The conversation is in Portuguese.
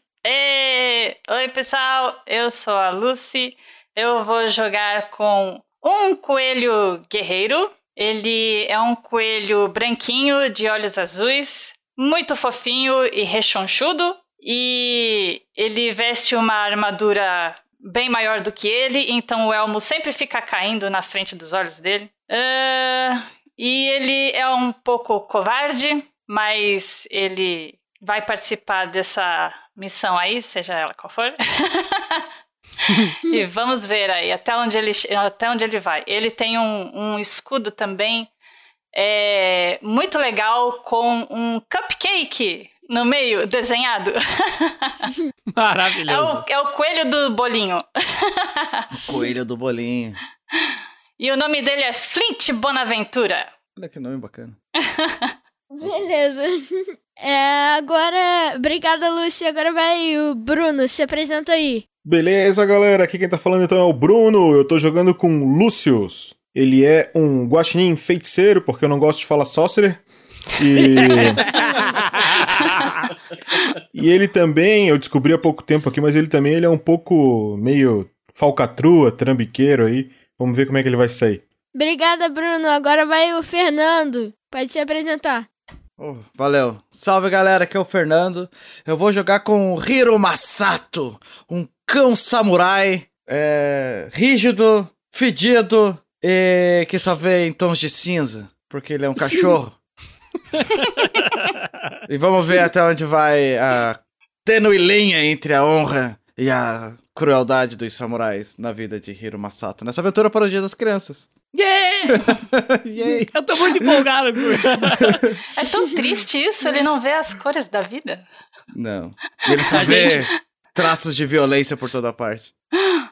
Ê, Oi, pessoal, eu sou a Lucy. Eu vou jogar com um coelho guerreiro. Ele é um coelho branquinho de olhos azuis, muito fofinho e rechonchudo. E ele veste uma armadura bem maior do que ele, então o elmo sempre fica caindo na frente dos olhos dele. Ah, e ele é um pouco covarde, mas ele vai participar dessa missão aí, seja ela qual for. e vamos ver aí até onde ele, che- até onde ele vai. Ele tem um, um escudo também é, muito legal com um cupcake no meio desenhado. É Maravilhoso. o, é o coelho do bolinho. Coelho do bolinho. E o nome dele é Flint Bonaventura. Olha que nome bacana. Beleza. É, agora. Obrigada, Lucy. Agora vai o Bruno, se apresenta aí. Beleza, galera? Aqui quem tá falando então é o Bruno. Eu tô jogando com o Lucius. Ele é um guaxinim feiticeiro, porque eu não gosto de falar sorcerer. E, e ele também, eu descobri há pouco tempo aqui, mas ele também ele é um pouco meio falcatrua, trambiqueiro aí. Vamos ver como é que ele vai sair. Obrigada, Bruno. Agora vai o Fernando. Pode se apresentar. Oh, valeu. Salve galera, aqui é o Fernando. Eu vou jogar com o Hiro Masato, um cão samurai é, rígido, fedido e que só vê em tons de cinza, porque ele é um cachorro. e vamos ver até onde vai a tênue linha entre a honra e a crueldade dos samurais na vida de Hiro Masato nessa aventura para o Dia das Crianças. Yeah! Yay! Eu tô muito empolgado com É tão triste isso, ele não vê as cores da vida. Não. E ele só A vê traços de violência por toda parte.